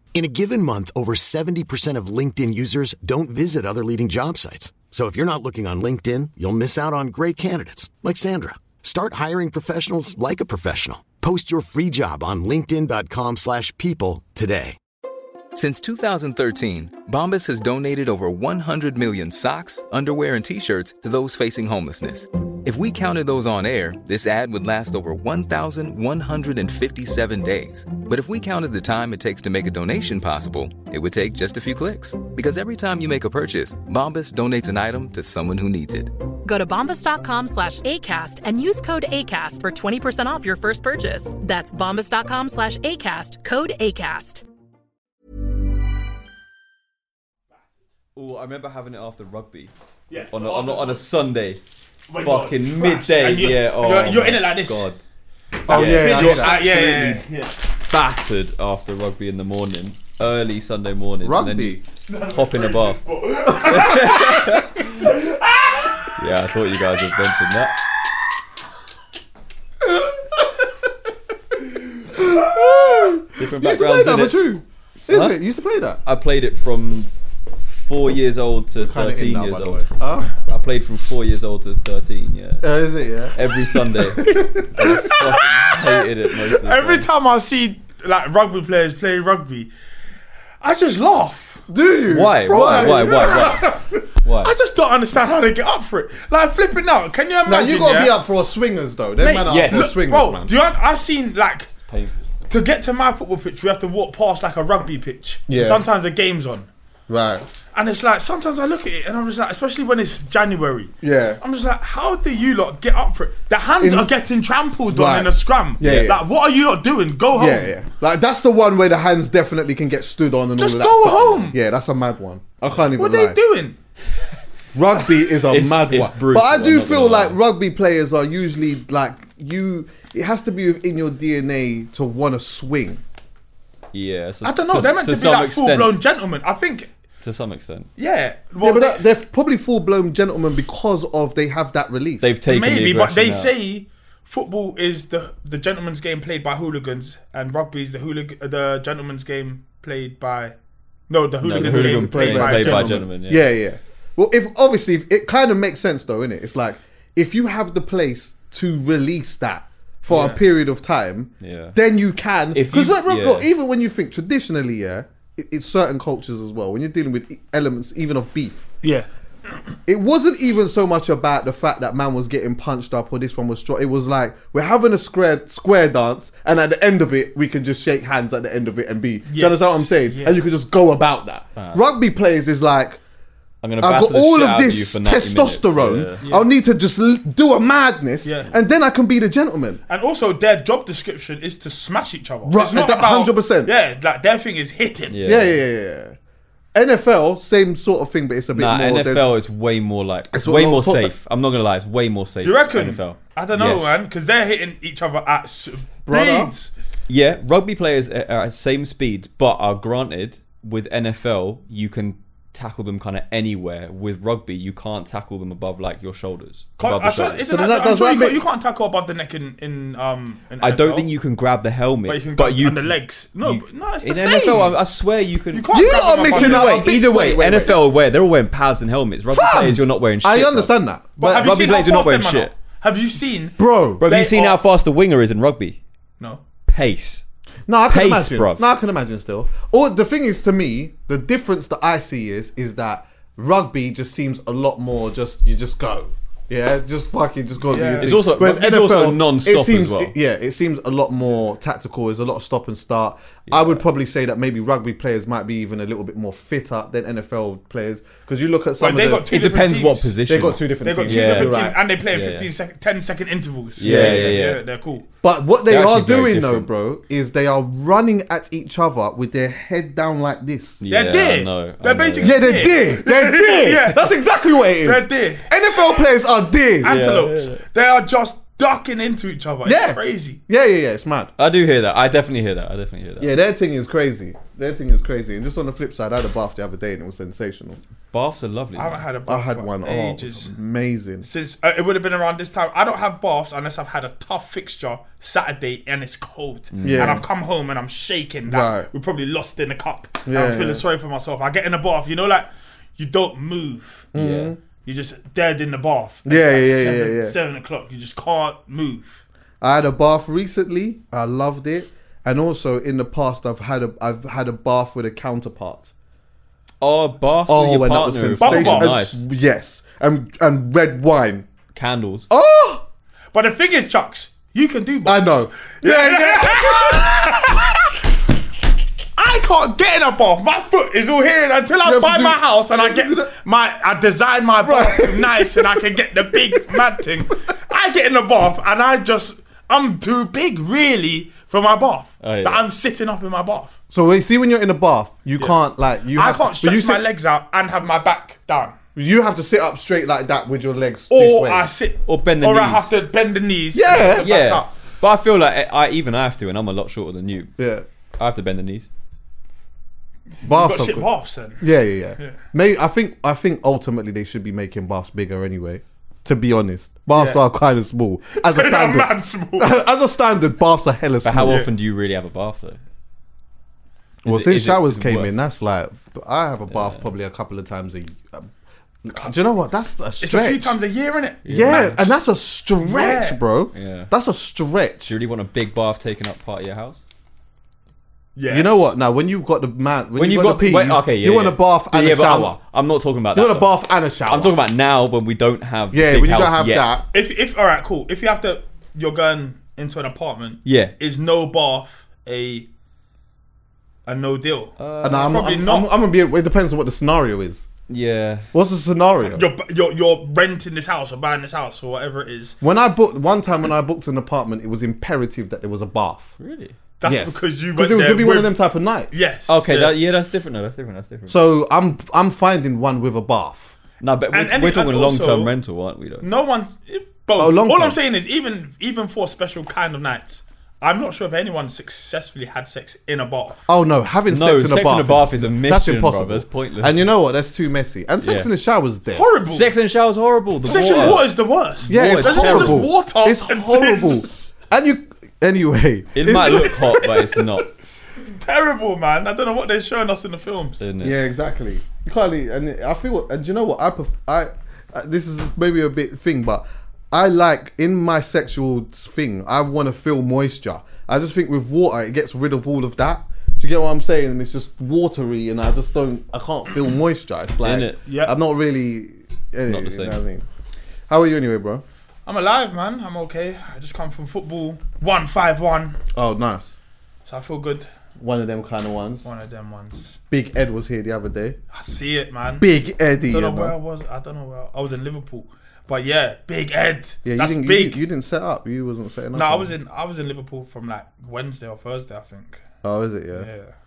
In a given month, over 70% of LinkedIn users don't visit other leading job sites. So if you're not looking on LinkedIn, you'll miss out on great candidates like Sandra. Start hiring professionals like a professional. Post your free job on linkedin.com slash people today. Since 2013, Bombas has donated over 100 million socks, underwear, and T-shirts to those facing homelessness. If we counted those on air, this ad would last over 1,157 days. But if we counted the time it takes to make a donation possible, it would take just a few clicks. Because every time you make a purchase, Bombas donates an item to someone who needs it. Go to bombas.com slash ACAST and use code ACAST for 20% off your first purchase. That's bombas.com slash ACAST, code ACAST. Oh, I remember having it after rugby. Yeah. On a, so on a, on a Sunday. when you're fucking trashed midday. and you're- Yeah. Oh, you're, you're in my it like this. God. Oh yeah, yeah, yeah, you're You're- uh, yeah, yeah, yeah, yeah. Battered after rugby in the morning. Early Sunday morning. rugby. And then hop in a bath. yeah, I thought you guys had mentioned that. Different You used to play backgrounds that in for it. true. Is Huh? it? You used to play that. I played it from four years old to Kinda in thirteen now, years by the old. way. Oh, I played from four years old to thirteen. Yeah, uh, is it? Yeah. every Sunday. I fucking hated it most of the Every time. time I see like rugby players play rugby, I just laugh. Do you? Why? Bro, Why? Why? Why? Why? I Why? just don't understand how they get up for it. Like flipping out. Can you imagine? Now you gotta yeah? be up for swingers though. They Mate, man are yes. up for Look, swingers, Bro, man. do you? Have, I've seen like Painful. to get to my football pitch, we have to walk past like a rugby pitch. Yeah. Sometimes the game's on. right. And it's like sometimes I look at it and I'm just like, especially when it's January. Yeah. I'm just like, how do you lot get up for it? The hands In- are getting trampled on Right. in a scrum. Yeah, yeah. Like, what are you lot doing? Go home. Yeah, yeah. Like that's the one where the hands definitely can get stood on and Just all of that. go stuff. home. Yeah, that's a mad one. I can't even What lie. are they doing? Rugby is a It's- mad it's one. brutal, but I I'm do not feel gonna like lie. rugby players are usually like you it has to be within your DNA to wanna swing. Yeah. So I don't know. To, They're meant to, be some like extent, full blown gentlemen. I think, To some extent, yeah. Yeah, Well, but they- that, they're probably full blown gentlemen because of they have that release. they've taken the maybe, but aggression they out. say football is the the gentleman's game played by hooligans, and rugby is the hoolig- uh, the gentleman's game played by no the hooligans hooligan game played played, by, by gentlemen, gentlemen. Yeah. yeah. yeah, Well, if obviously if- it kind of makes sense though, innit? It's like if you have the place to release that for a period of time, Yeah. then you can. If Because you- look, look, yeah. look, even when you think traditionally, yeah, it, it's certain cultures as well. When you're dealing with e- elements even of beef, Yeah, it wasn't even so much about the fact that man was getting punched up or this one was strong. It was like we're having a square square dance, and at the end of it, we can just shake hands at the end of it and be. Do you Yes. understand what I'm saying? Yeah. And you can just go about that. Rugby players is like. I'm gonna I've batter got the all shit of out you this for 90 minutes. testosterone. Yeah. I'll need to just l- do a madness, Yeah. and then I can be the gentleman. and also their job description is to smash each other. Right, It's not that- about 100%. Yeah, like their thing is hitting. Yeah. Yeah, yeah, yeah. yeah. NFL, same sort of thing, but it's a bit Nah, more. there's- NFL is way more like it's what way Lord more taught us. safe. I'm not gonna lie, it's way more safe. You reckon? NFL. I don't know, Yes. man, because they're hitting each other at s- Brother. blades. Yeah, rugby players are are at same speeds, but are granted with NFL you can tackle them kind of anywhere. With rugby, you can't tackle them above like your shoulders. Can't, above I the swear, shoulders. isn't So does that- that- I'm does sure that you, can't, make- you can't tackle above the neck in in um. In I don't NFL, think you can grab the helmet, But but you you can grab on the legs. No, but- no, it's the in same. NFL, I, I swear you can. You can't You grab lot them are above missing the out neck. on big- Either way, wait, wait, wait. NFL are aware they're all wearing pads and helmets. Rugby Fam! players, you're not wearing shit. I bro. understand that, But have you rugby seen players how are not fast wearing them are shit. now? Have you seen? bro. Bro, have They you seen are- how fast the winger is in rugby? No. Pace. No, I can Pace, imagine. bruv. No, I can imagine still. Or the thing is, to me, the difference that I see is is that rugby just seems a lot more just you just go. Yeah, just fucking just go and do Yeah. your It's thing. also- Whereas it's also non-stop it seems, as well. Yeah, it seems a lot more tactical. There's a lot of stop and start. I would probably say that maybe rugby players might be even a little bit more fitter than NFL players because you look at some But they of the, got two It different depends what teams. position. they've got two different They've got teams. two Yeah. different You're teams, and they play in Yeah, 15 yeah. sec- 10 second intervals. Yeah, yeah, yeah. They're cool. But what they They're are actually very doing though, different. bro, is they are running at each other with their head down like this. Yeah, They're Yeah, I there. know, I They're know. basically they're deer. They're deer. Yeah. That's exactly what it is. They're deer. NFL players are deer. Antelopes. They are just ducking into each other. It's Yeah. crazy. Yeah, yeah, yeah. It's mad. I do hear that. I definitely hear that. I definitely hear that. Yeah, their thing is crazy. Their thing is crazy. And just on the flip side, I had a bath the other day and it was sensational. Baths are lovely. I haven't man. had a I bath had for one. Oh, it was ages. amazing. Since uh, it would have been around this time, I don't have baths unless I've had a tough fixture Saturday and it's cold. Mm. Yeah. And I've come home and I'm shaking. That Right. We probably lost in the cup. And Yeah, I'm feeling yeah. sorry for myself. I get in the bath. You know, like you don't move. Yeah. Mm-hmm. You're just dead in the bath. Mm. Yeah, It's yeah, yeah, seven, yeah, yeah. Seven o'clock. You just can't move. I had a bath recently. I loved it. And also in the past, I've had a I've had a bath with a counterpart. Oh, baths Oh, with your and that was partner. is fucking sensational. Bubble Nice. And- Yes, and and red wine. Candles. Oh, But the thing is, Chucks, you can do I baths. know. Yeah, yeah. I can't get in a bath. My foot is all here until You I have to buy do- my house and you I have to get do that. my. I design my Right. bathroom nice and I can get the big mad thing. I get in the bath and I just I'm too big really for my bath. Oh, yeah. Like, I'm sitting up in my bath. so when you see when you're in a bath, you can't like you. I have can't to, but stretch you my sit- legs out and have my back down. You have to sit up straight like that with your legs. this Or way. I sit Or bend the or I knees. have to bend the knees. Yeah. and bend the back Yeah. up. But I feel like I, I even I have to, and I'm a lot shorter than you. Yeah, I have to bend the knees. baths. Oh, Got are shit good. baths then. Yeah, yeah, yeah. Maybe I think I think ultimately they should be making baths bigger anyway. To be honest, baths Yeah. are kind of small as a They are standard. mad small. as a standard, baths are hella small. But how often do you really have a bath though? well, it- since is it- showers is it came worth in, it? that's like I have a bath probably a couple of times a. Um, do you know what? That's a stretch. It's a few times a year, innit? yeah, Max. and that's a stretch, Yeah. bro. Yeah. That's a stretch. Do you really want a big bath taking up part of your house? Yes. You know what? Now, when you've got the man, when, When you've you've got, got the pee, wait, you- okay, yeah, you want yeah. a bath and Yeah, a but I'm- shower. I'm not talking about You that. want a though. bath and a shower. I'm talking about now when we don't have yeah, big when you house don't have yet. that. If if all right, cool. If you have to, you're going into an apartment. Yeah. Is no bath a a no deal? And I'm, probably I'm, not. I'm, I'm gonna be. It depends on what the scenario is. Yeah. What's the scenario? you're, bu- you're you're renting this house or buying this house or whatever it is. When I booked one time, when I booked an apartment, it was imperative that there was a bath. Really? That's Yes. because you because went it was there gonna be one of them with- type of nights. Yes. Okay, yeah. that, yeah, that's different. though. that's different. That's different. So I'm I'm finding one with a bath. no, but we're, And- and- we're talking and long term also- rental, aren't we? Though? no one's both. Oh, long All time. I'm saying is even even for special kind of nights, I'm not sure if anyone successfully had sex in a bath. Oh no, having No, sex in a sex in bath, a bath is a That's mission, impossible. brother. It's pointless. And you know what? That's too messy. And sex Yeah. in the shower's dead. Horrible. Sex and showers horrible. The Sex water. and water is the worst. Yeah, Water it's is terrible. horrible. Just water it's and- horrible. and you anyway. It it's- might look hot, but it's not. Terrible, man. I don't know what they're showing us in the films. Isn't it? Yeah, exactly. You can't. Eat, and I feel. And you know what? I. Pref- I. Uh, this is maybe a bit thing, but I like in my sexual thing. I want to feel moisture. I just think with water, it gets rid of all of that. Do you get what I'm saying? And it's just watery, and I just don't. I can't feel moisture. It's like Innit? Yeah. I'm not really. Anyway, the you know same. what I mean? How are you anyway, bro? I'm alive, man. I'm okay. I just come from football. One five one. Oh, nice. So I feel good. One of them kind of ones. One of them ones. Big Ed was here the other day. I see it, man. Big Eddie. I don't know you know? where I was. I don't know where I was in Liverpool. But yeah, Big Ed. Yeah, you That's didn't. big. You, you didn't set up. You wasn't setting up. no, I or- was in. I was in Liverpool from like Wednesday or Thursday, I think. Oh, is it? Yeah.